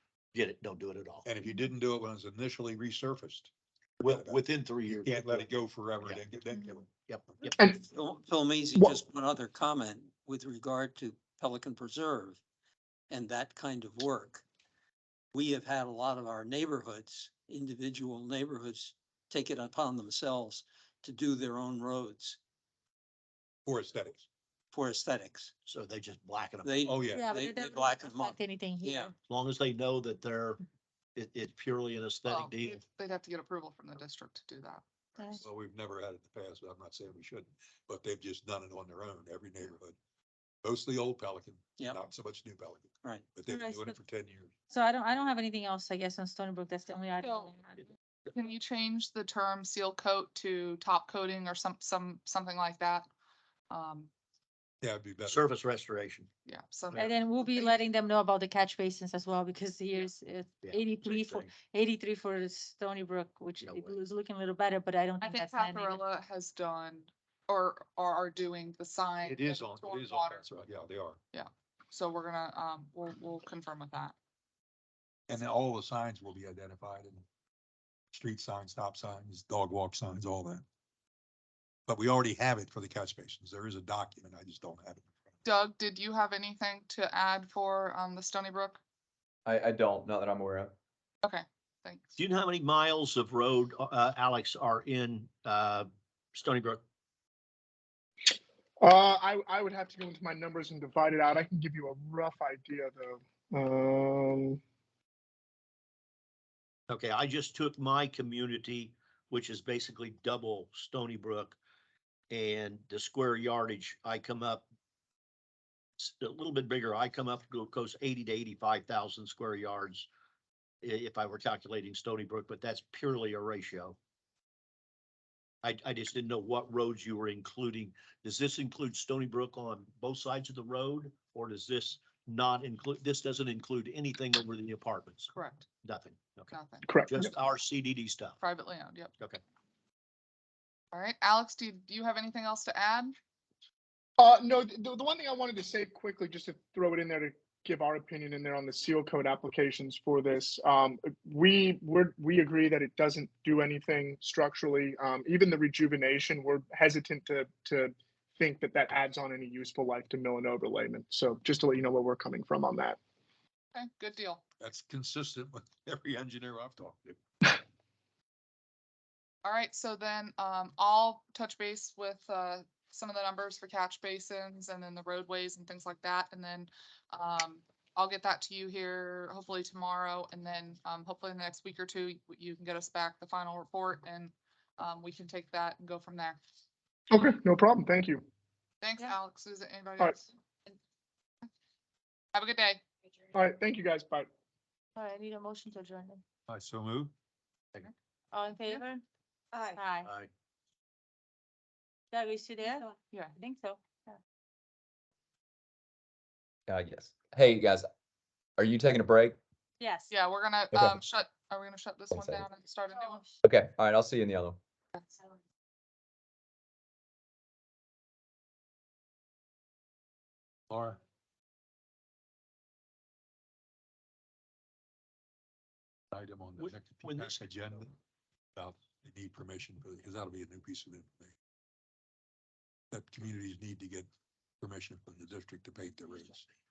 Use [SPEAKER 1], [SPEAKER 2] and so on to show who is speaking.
[SPEAKER 1] get it, don't do it at all.
[SPEAKER 2] And if you didn't do it when it was initially resurfaced,
[SPEAKER 1] Wi-
[SPEAKER 2] about it.
[SPEAKER 1] Within three
[SPEAKER 2] you
[SPEAKER 1] years.
[SPEAKER 2] can't let it go forever.
[SPEAKER 1] Yeah.
[SPEAKER 2] Then get, then
[SPEAKER 3] Mm-hmm.
[SPEAKER 2] get it.
[SPEAKER 1] Yep, yep.
[SPEAKER 4] And-
[SPEAKER 5] Phil Phil Maisy,
[SPEAKER 4] Wha-
[SPEAKER 5] just one other comment with regard to Pelican Preserve and that kind of work. We have had a lot of our neighborhoods, individual neighborhoods, take it upon themselves to do their own roads
[SPEAKER 2] for aesthetics.
[SPEAKER 5] for aesthetics.
[SPEAKER 1] So they just blacken them.
[SPEAKER 5] They,
[SPEAKER 2] Oh, yeah.
[SPEAKER 3] yeah, but
[SPEAKER 5] they-
[SPEAKER 3] it
[SPEAKER 5] they
[SPEAKER 3] doesn't
[SPEAKER 5] black 'em up.
[SPEAKER 3] affect anything
[SPEAKER 5] Yeah.
[SPEAKER 3] here.
[SPEAKER 1] As long as they know that they're, it, it's purely an
[SPEAKER 4] Well,
[SPEAKER 3] Oh.
[SPEAKER 1] aesthetic deal.
[SPEAKER 4] they'd- They'd have to get approval from the district to do that.
[SPEAKER 3] Uh,
[SPEAKER 2] Well, we've never had it in the past, but I'm not saying we shouldn't, but they've just done it on their own, every neighborhood. Mostly old Pelican,
[SPEAKER 5] Yep.
[SPEAKER 2] not so much new Pelican,
[SPEAKER 5] right.
[SPEAKER 2] but they've been
[SPEAKER 3] Right,
[SPEAKER 2] doing it for
[SPEAKER 3] so-
[SPEAKER 2] ten years.
[SPEAKER 3] So I don't, I don't have anything else, I guess, on Stony Brook. That's the only item.
[SPEAKER 4] So-
[SPEAKER 3] I had.
[SPEAKER 4] Can you change the term seal coat to top coating or some, some, something like that? Um,
[SPEAKER 2] Yeah, it'd be better.
[SPEAKER 1] Surface restoration.
[SPEAKER 4] yeah, some.
[SPEAKER 3] And then we'll be
[SPEAKER 4] Okay.
[SPEAKER 3] letting them know about the catch basins as well, because here's uh,
[SPEAKER 1] Yeah,
[SPEAKER 3] eighty-three for,
[SPEAKER 1] Same thing.
[SPEAKER 3] eighty-three for Stony Brook, which
[SPEAKER 1] No
[SPEAKER 3] it
[SPEAKER 1] way.
[SPEAKER 3] was looking a little better, but I don't
[SPEAKER 4] I
[SPEAKER 3] think
[SPEAKER 4] think
[SPEAKER 3] that's. landing.
[SPEAKER 4] Paparilla has done, or, or are doing the sign.
[SPEAKER 2] It is
[SPEAKER 4] and
[SPEAKER 2] on, it is on,
[SPEAKER 4] stormwater,
[SPEAKER 2] that's right, yeah, they are.
[SPEAKER 4] So we're gonna, um, we'll, we'll confirm with that.
[SPEAKER 2] And then all the signs will be identified and street signs, stop signs, dog walk signs, all that. But we already have it for the catch basins. There is a document. I just don't have it.
[SPEAKER 4] Doug, did you have anything to add for, um, the Stony Brook?
[SPEAKER 6] I, I don't, not that I'm aware of.
[SPEAKER 4] Okay, thanks.
[SPEAKER 1] Do you know how many miles of road, uh, Alex, are in, uh, Stony Brook?
[SPEAKER 7] Uh, I, I would have to go into my numbers and divide it out. I can give you a rough idea though. Um,
[SPEAKER 1] Okay, I just took my community, which is basically double Stony Brook. And the square yardage, I come up. s- A little bit bigger, I come up, go- goes eighty to eighty-five thousand square yards. i- if I were calculating Stony Brook, but that's purely a ratio. I, I just didn't know what roads you were including. Does this include Stony Brook on both sides of the road? Or does this not include, this doesn't include anything over the apartments?
[SPEAKER 4] Correct,
[SPEAKER 1] Nothing, okay.
[SPEAKER 4] nothing.
[SPEAKER 7] correct.
[SPEAKER 1] Just our CDD stuff.
[SPEAKER 4] Privately owned, yep.
[SPEAKER 1] Okay.
[SPEAKER 4] All right, Alex, do you, do you have anything else to add?
[SPEAKER 7] Uh, no, th- the, the one thing I wanted to say quickly, just to throw it in there to give our opinion in there on the seal code applications for this. Um, we, we're, we agree that it doesn't do anything structurally. Um, even the rejuvenation, we're hesitant to, to think that that adds on any useful life to mill and overlayment. So just to let you know where we're coming from on that.
[SPEAKER 4] Okay, good deal.
[SPEAKER 2] That's consistent with every engineer I've talked to.
[SPEAKER 4] All right, so then um I'll touch base with uh some of the numbers for catch basins and then the roadways and things like that, and then um I'll get that to you here hopefully tomorrow, and then um hopefully in the next week or two, y- you can get us back the final report and um we can take that and go from there.
[SPEAKER 7] Okay, no problem. Thank you.
[SPEAKER 4] Thanks,
[SPEAKER 3] Yeah.
[SPEAKER 4] Alex. Is it anybody
[SPEAKER 7] All right.
[SPEAKER 4] else? Have a good day.
[SPEAKER 7] All right. Thank you guys. Bye.
[SPEAKER 3] All right, I need a motion to adjourn. then.
[SPEAKER 2] I so move.
[SPEAKER 3] All in
[SPEAKER 4] Yeah.
[SPEAKER 3] favor?
[SPEAKER 8] Aye.
[SPEAKER 3] Aye.
[SPEAKER 1] Aye.
[SPEAKER 3] Doug, is you there? I
[SPEAKER 4] Yeah.
[SPEAKER 3] think so.
[SPEAKER 6] Uh, yes. Hey, you guys, are you taking a break?
[SPEAKER 3] Yes.
[SPEAKER 4] Yeah, we're gonna
[SPEAKER 6] Okay.
[SPEAKER 4] um shut, are we gonna shut this
[SPEAKER 6] One
[SPEAKER 4] one
[SPEAKER 6] second.
[SPEAKER 4] down and start a new
[SPEAKER 3] Oh,
[SPEAKER 4] one?
[SPEAKER 6] Okay, all right, I'll see you in the other one.
[SPEAKER 2] Laura? Item on the
[SPEAKER 1] When-
[SPEAKER 2] next
[SPEAKER 1] when this-
[SPEAKER 2] next agenda about the need permission, for because that'll be a new piece of information. That communities need to get permission from the district to paint their roofs.